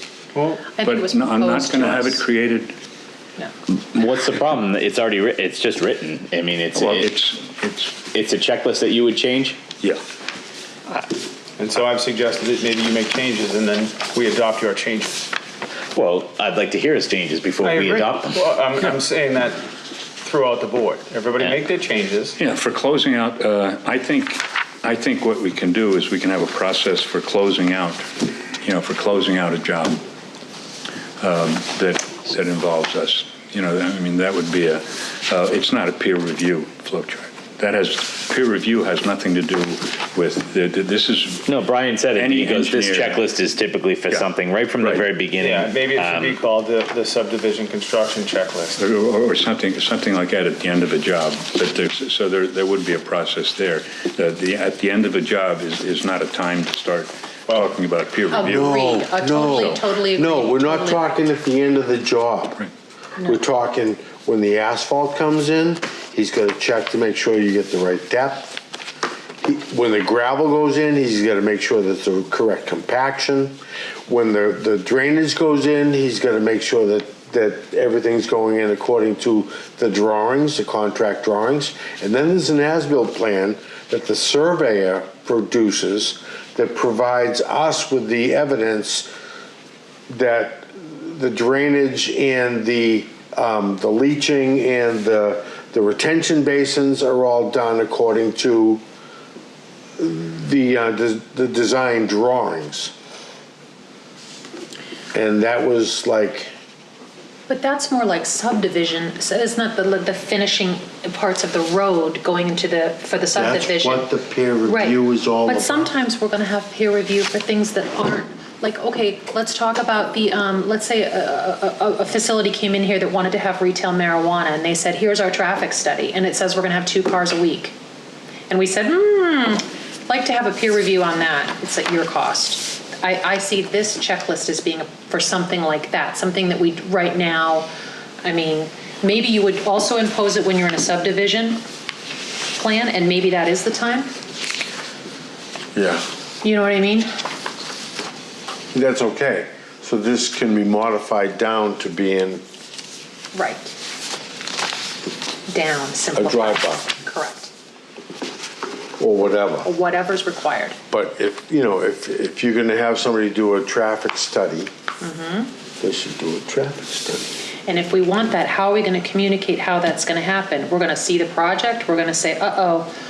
Well, I think it was But no, I'm not proposed going to to have it us. created, No. What's the problem? It's already. Writ- it's just written. I mean, it's well, it's it's, it's, it's a checklist that you would change. yeah. and so I've suggested that maybe you make changes and then we adopt your changes. Well, I'd like to hear his changes before I we agree. adopt them. Well, I'm, I'm saying that throughout the board. Everybody Yeah. make their changes. Yeah, for closing out, uh, I think, I think what we can do is we can have a process for closing out, you know, for closing out a job um, that, that involves us. You know, I mean, that would be a, uh, it's not a peer review flow chart. That has, peer review has nothing to do with, the- the- this is, No, Brian said it. Any He goes, this engineer- checklist is typically for Yeah. something right from Right. the very beginning. Yeah, maybe it should Um, be called the, the subdivision construction checklist. or or something, something like that at the end of a job, but there's, so there, there would be a process there. The- The, at the end of a job is, is not a time to start talking about peer review. Agreed. No, I totally, no. totally No, agree. we're not Totally. talking at the end of the job. Right. We're talking when the asphalt comes in, he's gonna check to make sure you get the right depth. He- When the gravel goes in, he's gotta make sure that the correct compaction. When the, the drainage goes in, he's gotta make sure that, that everything's going in according to the drawings, the contract drawings. And then there's an as-built plan that the surveyor produces that provides us with the evidence that the drainage and the, um, the leaching and the, the retention basins are all done according to the, uh, the, the design drawings. And that was like, But that's more like subdivision, so it's not the, the finishing parts of the road going into the, for the that's subdivision. what the peer Right. review is all about. But sometimes we're going to have peer review for things that aren't, like, okay, let's talk about the, um, let's say a, a, a- a facility came in here that wanted to have retail marijuana, and they said, here's our traffic study, and it says we're going to have two cars a week. And we said, hmm, like to have a peer review on that, it's at your cost. I, I see this checklist as being for something like that, something that we, right now, I mean, maybe you would also impose it when you're in a subdivision plan, and maybe that is the time, Yeah, you know what I mean? that's okay. So this can be modified down to being Right. Down, simplify. drive-by. Correct. or whatever. Whatever's required. But if, you know, if, if you're gonna have somebody do a traffic study, they should do a traffic study. And if we want that, how are we going to communicate how that's going to happen? We're going to see the project, we're going to say, uh-oh,